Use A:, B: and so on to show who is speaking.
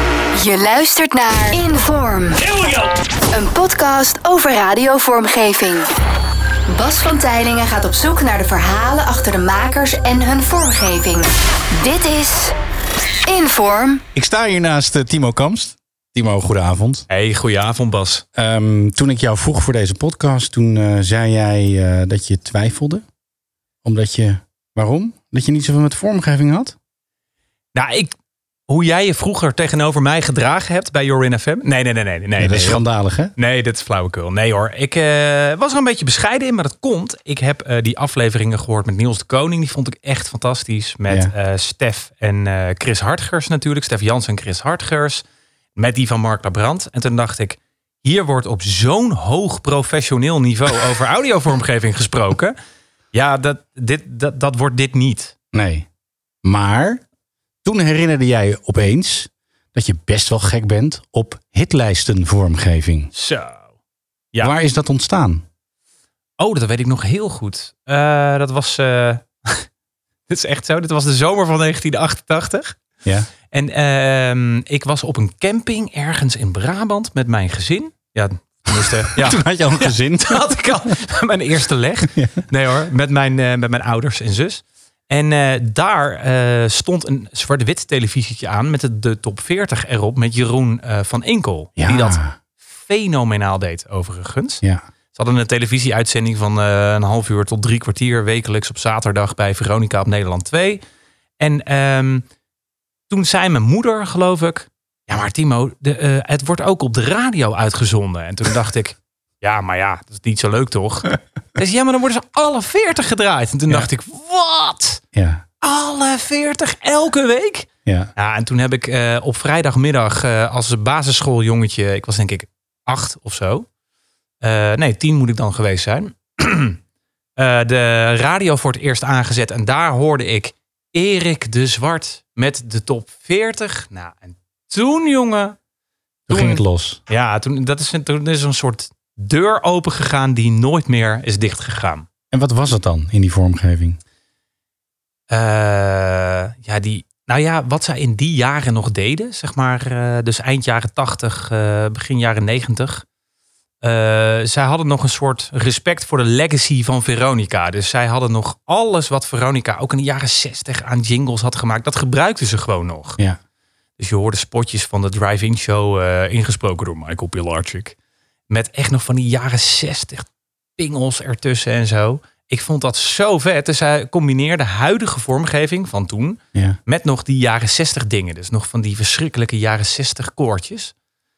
A: Je luistert naar Inform. Een podcast over radiovormgeving. Bas van Tijlingen gaat op zoek naar de verhalen achter de makers en hun vormgeving. Dit is Inform.
B: Ik sta hier naast eh, Timo Kamst. Timo, goedenavond.
C: Hey, goedenavond Bas.
B: Ehm, toen ik jou vroeg voor deze podcast, toen eh, zei jij eh, dat je twijfelde. Omdat je, waarom? Dat je niet zoveel met vormgeving had?
C: Nou, ik, hoe jij je vroeger tegenover mij gedragen hebt bij Jorin FM. Nee, nee, nee, nee. nee,
B: Ja,
C: nee,
B: dat is
C: joh.
B: schandalig, hè?
C: nee, dit is flauwekul. Nee hoor, ik eh, was er een beetje bescheiden in, maar dat komt. Ik heb eh, die afleveringen gehoord met Niels de Koning. Die vond ik echt fantastisch. Met
B: Ja.
C: eh Stef en eh, Chris Hartgers natuurlijk. Stef Jans en Chris Hartgers. Met die van Mark Labrand. En toen dacht ik, hier wordt op zo'n hoog professioneel niveau over audiovormgeving gesproken. Ja, dat, dit, dat, dat wordt dit niet.
B: Nee. Maar toen herinnerde jij je opeens dat je best wel gek bent op hitlijsten vormgeving.
C: Zo. Ja.
B: Waar is dat ontstaan?
C: Oh, dat weet ik nog heel goed. Eh, dat was. eh, dit is echt zo. Dit was de zomer van 1988.
B: Ja.
C: En ehm, ik was op een camping ergens in Brabant met mijn gezin. Ja, tenminste. ja.
B: Toen had je al een gezin.
C: Toen had ik al mijn eerste leg. Nee hoor, met mijn, eh, met mijn ouders en zus. En eh, daar eh, stond een zwart-wit televisietje aan met de, de top 40 erop met Jeroen eh, van Enkel.
B: Ja.
C: Die dat fenomenaal deed overigens.
B: Ja.
C: Ze hadden een televisieuitzending van eh, een half uur tot drie kwartier wekelijks op zaterdag bij Veronica op Nederland 2. En ehm, toen zei mijn moeder, geloof ik, ja maar Timo, de, eh, het wordt ook op de radio uitgezonden. En toen dacht ik, ja maar ja, dat is niet zo leuk toch? Ze zei, ja maar dan worden ze alle 40 gedraaid. En toen
B: Ja.
C: dacht ik, wat?
B: Ja.
C: Alle 40 elke week?
B: Ja.
C: Ja, en toen heb ik eh, op vrijdagmiddag eh, als basisschooljongetje, ik was denk ik acht of zo. Eh, nee, tien moet ik dan geweest zijn. Eh, de radio voor het eerst aangezet en daar hoorde ik Erik de Zwart met de top 40. Nou, en toen jongen,
B: Toen ging het los.
C: ja, toen, dat is, een- toen is er een soort deur open gegaan die nooit meer is dichtgegaan.
B: En wat was het dan in die vormgeving?
C: Eh, ja, die, nou ja, wat zij in die jaren nog deden, zeg maar, eh, dus eind jaren 80, eh, begin jaren 90. eh, zij hadden nog een soort respect voor de legacy van Veronica. Dus zij hadden nog alles wat Veronica ook in de jaren 60 aan jingles had gemaakt. Dat gebruikten ze gewoon nog.
B: Ja.
C: Dus je hoorde spotjes van de drive-in show eh, ingesproken door Michael Pilarczyk. Met echt nog van die jaren 60 pingels ertussen en zo. Ik vond dat zo vet. Dus hij combineerde huidige vormgeving van toen
B: Ja.
C: met nog die jaren 60 dingen. Dus nog van die verschrikkelijke jaren 60 koortjes.